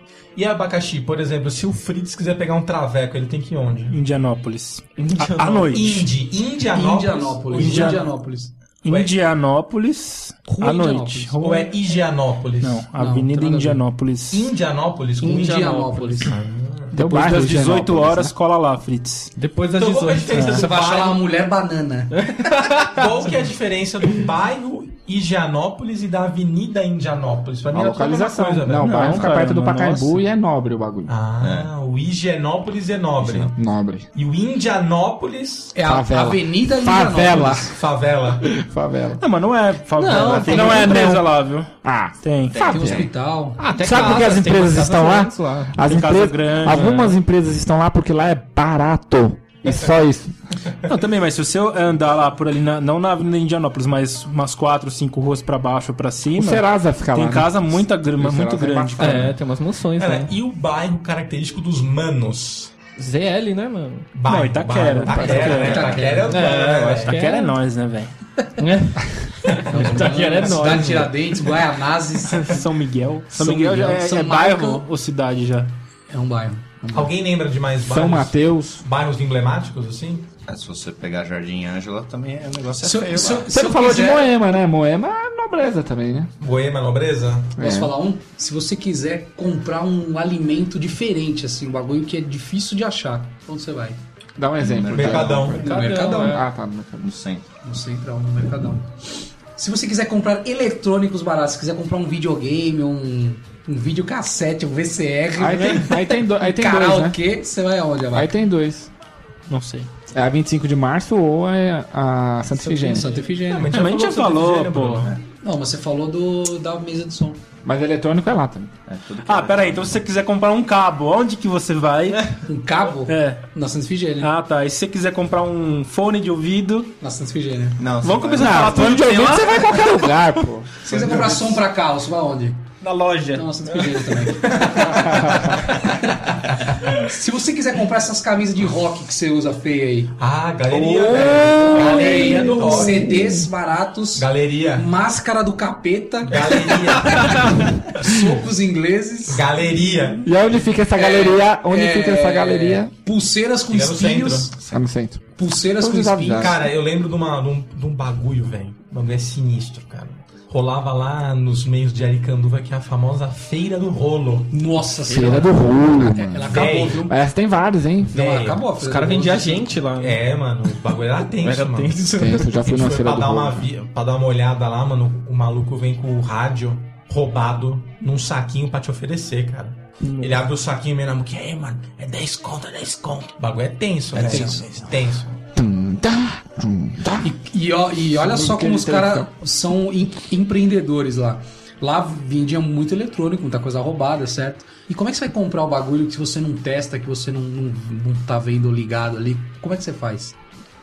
E abacaxi, por exemplo, se o Fritz quiser pegar um traveco, ele tem que ir onde? Indianópolis. À à noite. Indy, Indianópolis. Indianópolis. Índia- Indianópolis. Ué. Indianópolis. Rua À noite. Indianópolis. Ou Rua- é Higienópolis? Não, tem Avenida nada a ver. Indianópolis. Indianópolis? com Indianópolis. Tem o Depois bairro das de 18 Higienópolis, horas, né? cola lá, Fritz. Depois das Então qual que é a 18. diferença Você do vai achar lá uma bairro? mulher banana. Qual que é a diferença do bairro Higienópolis e da Avenida Indianópolis? Pra mim A é tudo a mesma localização. coisa, velho. não, o Não, bairro fica cara, perto do mas Pacaembu nossa. e é nobre o bagulho. Ah, o Higienópolis é nobre. Nobre. E o Indianópolis, É a Favela. Avenida Indianópolis. Favela. favela. Favela. Não, mas não é favela. Não, Não, tem é muito mesa lá, viu? Ah, Tem. Tem um hospital. Sabe por que as empresas estão lá? As Tem empresas, casa grande, algumas empresas estão lá porque lá é barato. É só isso. Não, também, mas se você andar lá por ali, na- não na Avenida Indianópolis, mas umas 4, 5 ruas pra baixo ou pra O cima, Serasa fica lá. tem né? casa muita, gr- O Serasa muito é grande. embaçado, né? É, tem umas moções, Cara, né? e o bairro característico dos manos? ZL, né, mano? Bairro, Não, Itaquera. bairro. Itaquera, né? Itaquera. Itaquera é o dono, É, né, eu acho velho? que Taquera é é. nós, né, velho? Itaquera é Cidade nóis, Tiradentes, Guaianazes. São Miguel. São, São Miguel já Miguel, é, São é Marco. bairro ou cidade já? É um bairro. Alguém lembra de mais São bairros? Mateus. Bairros emblemáticos, assim? É, se você pegar Jardim Ângela, também é um negócio é Se eu- feio. se eu- lá. se Você eu não falou de quiser- Moema, né? Moema é nobreza também, né? Boema, Nobreza? Posso É. falar um? Se você quiser comprar um alimento diferente, assim, um bagulho que é difícil de achar, onde você vai? Dá um exemplo. Mercadão. No Mercadão, É. Ah, tá. no Mercadão. No centro. não sei pra onde, no Mercadão. Se você quiser comprar eletrônicos baratos, se quiser comprar um videogame, um, um videocassete, um VCR, Aí tem, aí tem, do- aí tem dois, né? karaokê, você vai aonde, Aí vai? tem dois. Não sei. É a 25 de março ou é a Santa Efigênia. Santa Efigênia. Mas Não, mas a gente já falou, Santa pô. Efigênia, Bruno. Não, mas você falou do, da mesa de som. Mas eletrônico é lá também. É, tudo que Ah, peraí, então se você quiser comprar um cabo, onde que você vai? Um cabo? É. Na Santa Efigênia. Ah, tá. E se você quiser comprar um fone de ouvido, Ah. Na Santa Efigênia. Não, vamos você começar a falar tudo de ouvido, Você vai em qualquer lugar, pô. Se quiser comprar som pra carro, você vai aonde? na loja. É. Não, na Santa Efigênia também. Se você quiser comprar essas camisas de rock que você usa feia aí, Ah, galeria, velho. Galeria do rock. CDs baratos, Galeria. máscara do capeta, Galeria. socos ingleses. Galeria. E onde fica essa galeria? Onde fica essa é, galeria? Pulseiras com Fica no espinhos. centro. Tá no centro. Pulseiras com Todos espinhos. avisados. Cara, eu lembro de, uma, de, um, de um bagulho, velho. Um bagulho é sinistro, cara. Rolava lá nos meios de Aricanduva, que é a famosa Feira do Rolo. Nossa Feira senhora. do rolo, mano. Ela acabou, Véi. viu? Mas tem vários, hein? Não, Véi. acabou. Os caras vendiam a gente lá. né? É, mano, o bagulho era é tenso, mano. Tem, eu já A fui gente na foi feira pra do dar, uma, rolo. vi- pra dar uma olhada lá, mano. O maluco vem com o rádio roubado num saquinho pra te oferecer, cara. Ele abre o saquinho e minha namorada, que é, mano, é 10 conto, é 10 conto. O bagulho é tenso, é tenso. tenso. Tum, tá, tum, tá. E, ó- e olha só como os ele tem, né? caras são em- empreendedores lá. Lá vendia muito eletrônico, muita coisa roubada, certo? E como é que você vai comprar o bagulho que você não testa, que você não, não, não tá vendo ligado ali? Como é que você faz?